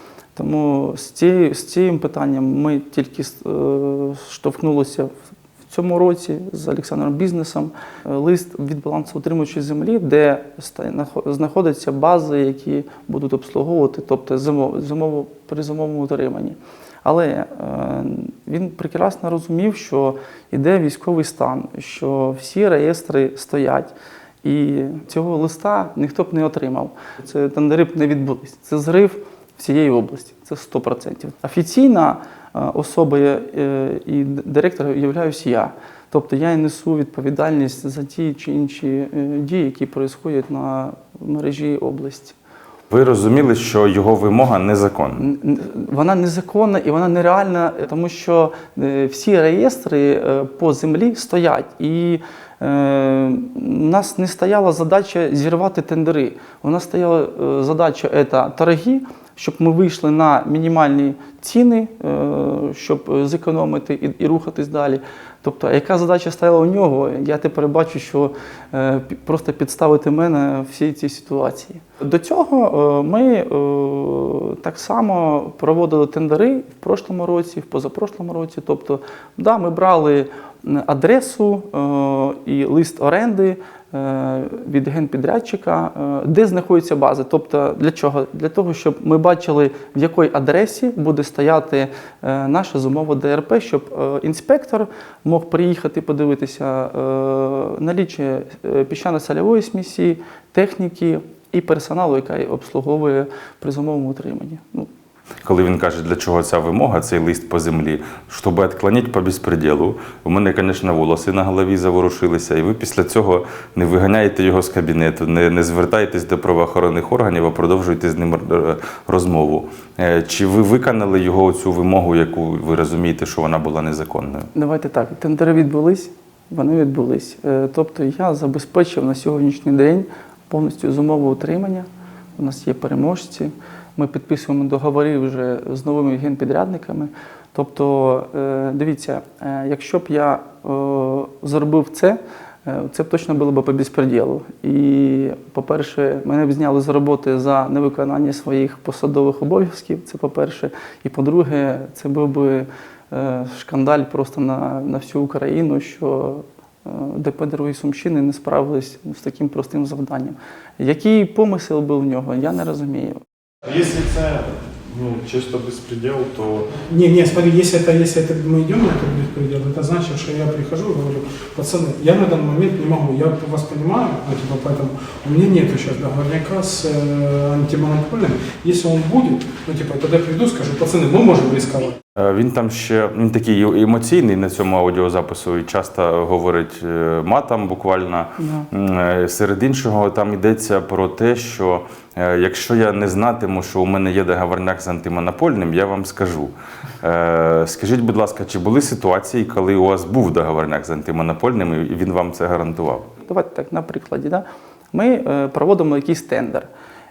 Тому з, цією, з цим питанням ми тільки е, штовхнулися в цьому році з Олександром Бізнесом е, лист від балансоутримувачів землі, де знаходяться бази, які будуть обслуговувати, тобто зимово, зимово, при зимовому утриманні. Але е, він прекрасно розумів, що йде військовий стан, що всі реєстри стоять. І цього листа ніхто б не отримав. Це тендери б не відбулись. Це зрив всієї області. Це 100%. Офіційна е, особа е, і директор являюсь я. Тобто я несу відповідальність за ті чи інші дії, які відбуваються на мережі області. Ви розуміли, що його вимога незаконна. Вона незаконна і вона нереальна, тому що е, всі реєстри е, по землі стоять. І е, у нас не стояла задача зірвати тендери. У нас стояла е, задача це торги, щоб ми вийшли на мінімальні ціни, е, щоб е, зекономити і рухатись далі. Тобто, яка задача стояла у нього, я тепер бачу, що е, просто підставити мене в всій цій ситуації. До цього е, ми е, так само проводили тендери в прошлому році, в позапрошлому році. Тобто, да, ми брали адресу і лист оренди від генпідрядчика, е, де знаходяться бази. Тобто для чого? Для того, щоб ми бачили, в якій адресі буде стояти е, наша зумова ДРП, щоб е, інспектор мог приїхати подивитися е, наліччя е, піщано-сольової смісі, техніки і персоналу, який обслуговує при зумовому утриманні. Ну, Коли він каже, для чого ця вимога, цей лист по землі, щоб відклонити по безпреділу. У мене, звісно, волоси на голові заворушилися, і ви після цього не виганяєте його з кабінету, не, не звертаєтесь до правоохоронних органів, а продовжуєте з ним е, розмову. Е, Чи ви виконали його цю вимогу, яку ви розумієте, що вона була незаконною? Давайте так, тендери відбулись, вони відбулись. Е, Тобто я забезпечив на сьогоднішній день повністю зумове утримання. У нас є переможці. Ми підписуємо договори вже з новими генпідрядниками. Тобто, е, дивіться, е, якщо б я е, зробив це, це б точно було б по безпреділу. І, по-перше, мене б зняли з роботи за невиконання своїх посадових обов'язків. Це по-перше. І по-друге, це був би шкандаль просто на, на всю Україну, що ДП «Дороги Сумщини не справились з таким простим завданням. Який помисел був в нього, я не розумію. Если це ну, чисто безпреділ, то Не, не, смотри, если это, если это мы идем на этот беспредел, это значит, что я прихожу и говорю, пацаны, я на данный момент не могу, я вас понимаю, ну, типа, поэтому у меня нет сейчас договорняка с э, антимонопольным. Если он будет, ну, типа, тогда приду, скажу, пацаны, мы можем рисковать. Е, Він там ще він такий емоційний на цьому аудіозапису і часто говорить е, матом буквально. М, е, Серед іншого, там йдеться про те, що якщо я не знатиму, що у мене є договорняк з антимонопольним, я вам скажу. Скажіть, будь ласка, чи були ситуації, коли у вас був договорняк з антимонопольним і він вам це гарантував? Давайте так, на прикладі. Да? Ми проводимо якийсь тендер.